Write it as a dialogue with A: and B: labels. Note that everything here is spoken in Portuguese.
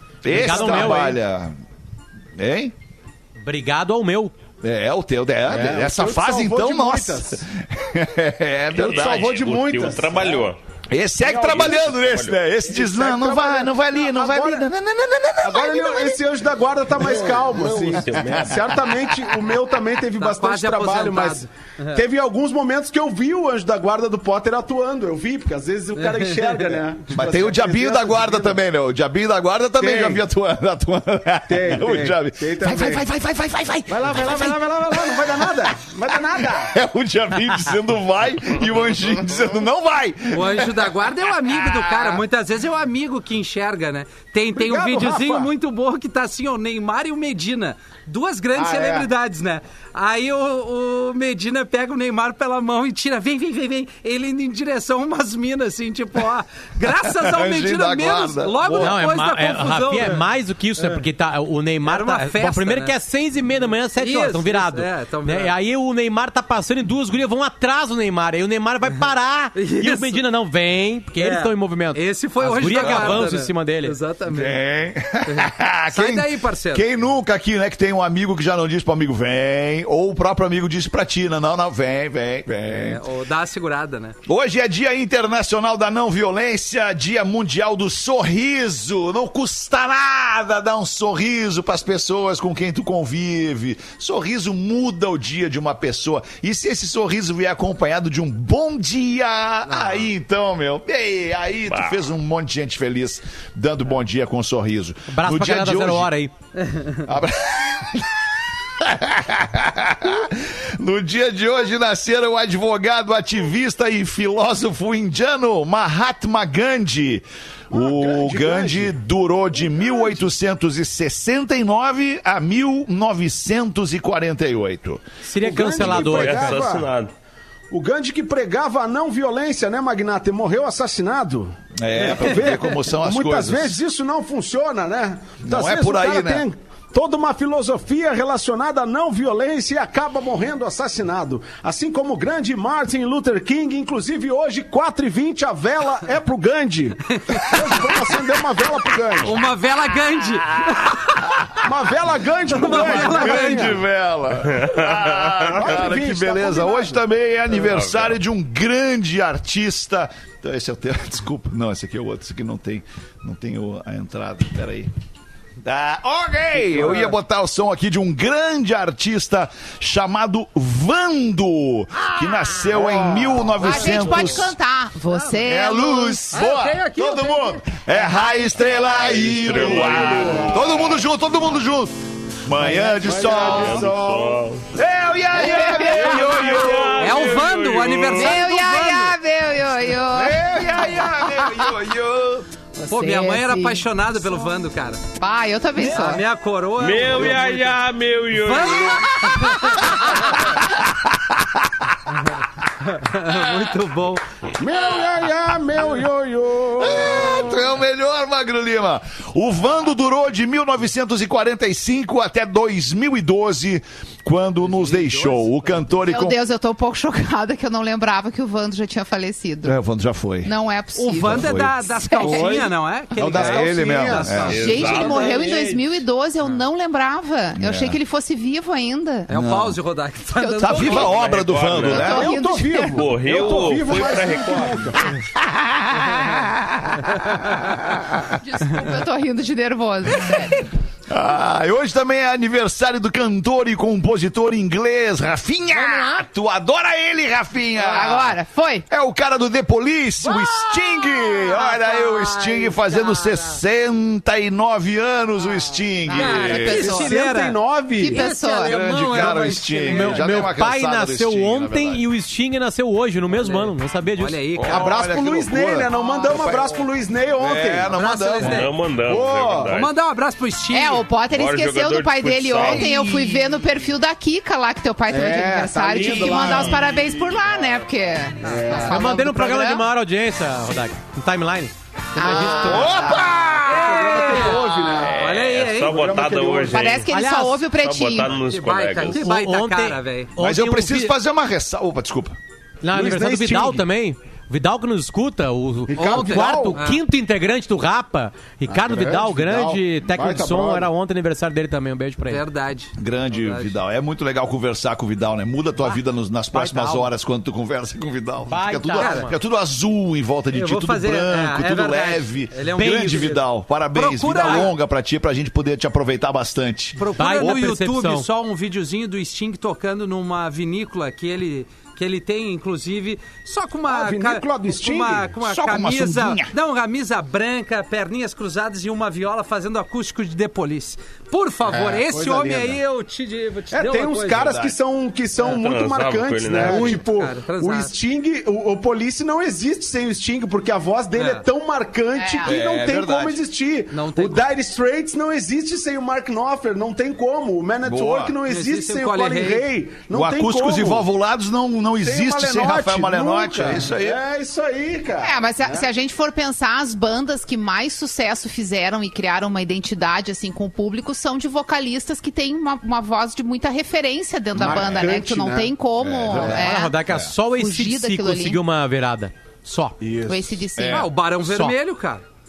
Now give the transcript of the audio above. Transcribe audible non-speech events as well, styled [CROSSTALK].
A: Esse
B: Obrigado ao meu,
A: trabalha. Hein?
B: Obrigado ao meu.
A: É, o teu, é,
C: É,
A: essa
C: o
A: fase então, nossa. [LAUGHS] é verdade.
C: salvou de
D: o
C: muitas.
D: tio trabalhou.
A: Esse segue trabalhando nesse, né? Esse diz, não, não vai, não vai ali, não vai ali.
C: Agora-
A: Não, não, não, não, não, não,
C: Agora esse anjo da guarda tá mais calmo, assim.
D: merda.
C: Certamente o meu também teve [LAUGHS]
E: Tá
C: bastante trabalho, mas teve alguns momentos que eu vi o anjo da guarda do Potter atuando. Eu vi, porque às vezes o cara enxerga, né? [LAUGHS] Tipo
A: Mas
C: assim,
A: tem o
C: a
A: diabinho da guarda também, né? O diabinho da guarda também já vi atuando. atuando. [LAUGHS]
C: Tem,
A: o
C: tem,
A: diabinho.
C: tem
A: vai, vai, vai, vai, vai, vai, vai, vai.
C: Vai lá, vai lá, vai lá, vai lá, vai lá, não vai dar nada. Não vai dar nada.
A: É o diabinho dizendo vai e o anjinho dizendo não vai.
E: O anjo da guarda é o amigo do cara. [LAUGHS] Muitas vezes é o amigo que enxerga, né? Tem, tem um
C: Obrigado,
E: videozinho
C: Rafa.
E: muito bom que tá assim, ó, o Neymar e o Medina. Duas grandes
C: Ah, é?
E: celebridades, né? Aí o, o Medina pega o Neymar pela mão e tira, vem, vem, vem, vem. Ele indo em direção a umas minas, assim, tipo, ó. Graças ao [LAUGHS] Medina menos, logo
B: Não, é,
E: depois
B: ma-
E: da
B: é,
E: confusão.
B: Rafinha, é
E: né?
B: mais do que isso, é porque tá, o Neymar
E: Era uma
B: tá.
E: festa,
B: bom, primeiro
E: né?
B: que é seis e meia da manhã, sete
E: Isso,
B: horas, estão virados.
E: isso, é, tão
B: né?
E: virados.
B: E aí o Neymar tá passando e duas gurias vão atrás do Neymar. Aí o Neymar vai parar. [LAUGHS] e o. Medina não vem, porque eles
E: É.
B: estão em movimento.
E: Esse foi
B: As
E: o anjo
B: gurias
E: da
B: que
E: guarda,
B: avançam
E: né?
B: em cima dele.
E: Exatamente.
A: Vem. [LAUGHS]
E: Sai daí, parceiro.
A: Quem nunca aqui, né, que tem um amigo que já não disse pro amigo vem, ou o próprio amigo disse pra ti, não, não, não, vem, vem, vem.
E: É, ou dá a segurada, né?
A: Hoje é Dia Internacional da Não Violência, Dia Mundial do Sorriso. Não custa nada dar um sorriso para as pessoas com quem tu convive. Sorriso muda o dia de uma pessoa. E se esse sorriso vier acompanhado de um bom dia, aí então, meu, ei, aí tu fez um monte de gente feliz dando bom dia com um sorriso.
B: Abraço
A: No
B: pra
A: dia
B: galera
A: de
B: da Zero
A: hoje-
B: Hora aí. [LAUGHS]
A: Abra- [LAUGHS] No dia de hoje nasceram o advogado, ativista e filósofo indiano Mahatma Gandhi. O
C: grande
A: Gandhi durou de 1869 a 1948.
B: Seria
C: O
B: cancelado
D: Foi
B: hoje.
D: assassinado.
C: O Gandhi que pregava a não violência, né, Magnata? E morreu assassinado.
A: É, pra ver como são as
C: Muitas
A: coisas.
C: vezes isso não funciona, né? Muitas
A: Não é por aí, né?
C: Tem toda uma filosofia relacionada à não violência e acaba morrendo assassinado. Assim como o grande Martin Luther King, inclusive hoje, 4h20, a vela é pro Gandhi. Hoje vamos acender uma vela pro Gandhi.
E: Uma vela Gandhi.
C: Uma vela Gandhi pro
E: Uma
C: Gandhi.
E: vela
C: né,
A: Grande vela. Ah, cara, que
C: 4h20, tá
A: beleza.
C: combinado.
A: Hoje também é aniversário de um grande artista. Então esse é o teu. [LAUGHS] Desculpa. Não, esse aqui é o outro. Esse aqui não tem, não tem a entrada. Peraí. Ah, ok! Eu ia botar o som aqui de um grande artista chamado Vando, que nasceu em 1900.
F: A gente pode cantar. Você
A: É
F: é
A: a
F: a
A: luz. Boa.
C: tem aqui,
A: todo
C: eu
A: mundo. É raio, estrela e luar. Todo mundo junto, todo mundo junto. Manhã de sol.
D: Sol.
A: Eu, eu, yo, yo.
E: É o Vando, o aniversário
F: Meu
E: do Vando.
F: iaia, meu ioiô.
A: Eu, ia, ia,
E: Pô, minha mãe era apaixonada pelo Vando, cara.
F: Pai, eu também sou.
E: A minha coroa...
D: Meu iaiá, meu ioiô. [LAUGHS]
E: Muito bom.
C: Meu iaia, meu ioiô.
A: tu é o melhor, Magro Lima. O Vando durou de 1945 até 2012, quando nos deixou. O cantor e
F: Meu
A: com...
F: Deus, eu tô um pouco [LAUGHS] chocada que eu não lembrava que o Vando já tinha falecido.
A: É, o Vando já foi.
F: Não é possível.
E: O Wanda é da- das calcinhas, não é?
C: É o das
A: É ele mesmo, é.
F: Gente, ele morreu em
D: Exatamente.
F: 2012, eu não lembrava. Eu achei
A: É.
F: que ele fosse vivo ainda.
E: É o pause, Rodak. Tá
F: Eu
A: Tá viva a obra do Vando,
D: né?
A: né?
F: tô
C: Eu tô vivo.
D: Morreu,
C: Eu tô vivo,
D: foi pra Record. [LAUGHS]
F: Desculpa, eu tô rindo de nervoso, sério. [LAUGHS]
A: Ah, e hoje também é aniversário do cantor e compositor inglês, Rafinha. Tu adora ele, Rafinha.
F: Agora, foi.
A: É o cara do The Police, o Sting. Olha aí o Sting fazendo 69 anos, o Sting.
F: Cara, que pessoa.
C: 69?
F: Que pessoa.
A: Grande cara, o Sting.
B: Meu,
A: Já
B: meu pai nasceu
A: Sting, na
B: ontem
A: verdade.
B: e o Sting nasceu hoje, no mesmo ano. Não sabia disso.
E: Olha aí, cara.
C: Abraço
A: Olha
C: pro Luiz. Ney, né? Não mandamos um abraço pro Luiz Ney ontem.
A: É, não
E: Abraço,
A: mandamos.
D: Não mandamos,
C: Pô,
D: é
E: Vou mandar um abraço pro Steve.
F: É, o Potter
D: Maior
F: esqueceu do pai
D: de
F: dele ontem. Eu fui ver no perfil da Kika lá, que teu pai teve
C: É,
F: de
C: tá
F: aniversário. Tive
C: lindo
F: que
C: lá.
F: mandar os parabéns por lá, né? Porque.
B: Eu mandei no programa de maior audiência, Rodak. No timeline.
C: que houve, né?
E: Olha aí,
D: É só botada hoje,
F: Parece
D: hein?
F: que ele
B: Aliás,
F: só ouve o
D: Só
F: pretinho.
D: nos
E: Que baita,
D: colegas.
E: que baita
B: Ontem-
E: cara, velho.
A: Mas eu preciso
B: vi-
A: fazer uma ressalva. Opa, desculpa.
B: Na aniversário do Vidal
C: Sting.
B: também. Vidal que nos escuta, o,
C: Ricardo
B: o
C: Vidal?
B: quarto, o
E: Ah.
B: quinto integrante do Rapa, Ricardo
C: grande
B: Vidal, grande
C: Vidal.
B: técnico
C: Baita
B: de som,
C: brother.
B: era ontem aniversário dele também. Um beijo pra ele.
E: Verdade.
A: Grande
E: Verdade.
A: Vidal. É muito legal conversar com o Vidal, né? Muda a tua vida nos- nas próximas
B: alma.
A: horas quando tu conversa com o Vidal.
B: Baita
A: Fica tudo, fica tudo azul em volta de
E: Eu
A: ti, tudo
E: fazer-
A: branco,
E: é, é
A: tudo
E: verdade.
A: leve.
E: Ele é um
A: Grande
E: grande-
A: Vidal. Parabéns.
E: Procura-
A: Vida longa pra ti, pra gente poder te aproveitar bastante.
E: Procura
B: Baita
E: no YouTube
B: percepção.
E: só um videozinho do Sting tocando numa vinícola que ele que ele tem, inclusive, só com uma...
C: Ah, vinícola do Sting?
E: uma, com uma
A: Só com uma
E: camisa...
A: sunguinha.
E: não, camisa branca, perninhas cruzadas e uma viola fazendo acústico de The Police. Por favor,
C: É,
E: esse homem
C: linda.
E: aí eu te, vou te
C: É, tem
E: uma
C: uns
E: coisa.
C: caras que são, que são muito
D: transava
C: marcantes,
D: ele,
C: né?
D: né?
E: Muito,
C: tipo,
E: cara,
C: o. Sting, o, o Police não existe sem o Sting, porque a voz dele é,
E: É.
C: tão marcante
F: É.
C: que não
A: É,
C: tem
A: verdade.
C: como existir.
E: Não tem
C: o Dire Straits não existe sem o Mark Knopfler, não tem como. O Man at
A: Boa.
C: Work não existe
E: existe
C: sem
E: o Colin. Hay.
C: Não
A: o
C: tem
A: acústicos
C: como.
A: e valvulados não, não existe sem Rafael Malenotti.
C: nunca.
A: É isso aí.
C: É isso aí, cara.
F: É, mas se a, se a gente for pensar, as bandas que mais sucesso fizeram e criaram uma identidade assim com o público são de vocalistas que têm uma, uma voz de muita referência dentro da
C: Marcante,
F: banda, né? Que tu não
C: né?
F: tem como. É,
B: Rodak, é. só o ACDC conseguiu uma virada. Só.
C: Isso.
F: o ACDC.
E: Ah, o Barão
B: Só.
E: Vermelho, cara.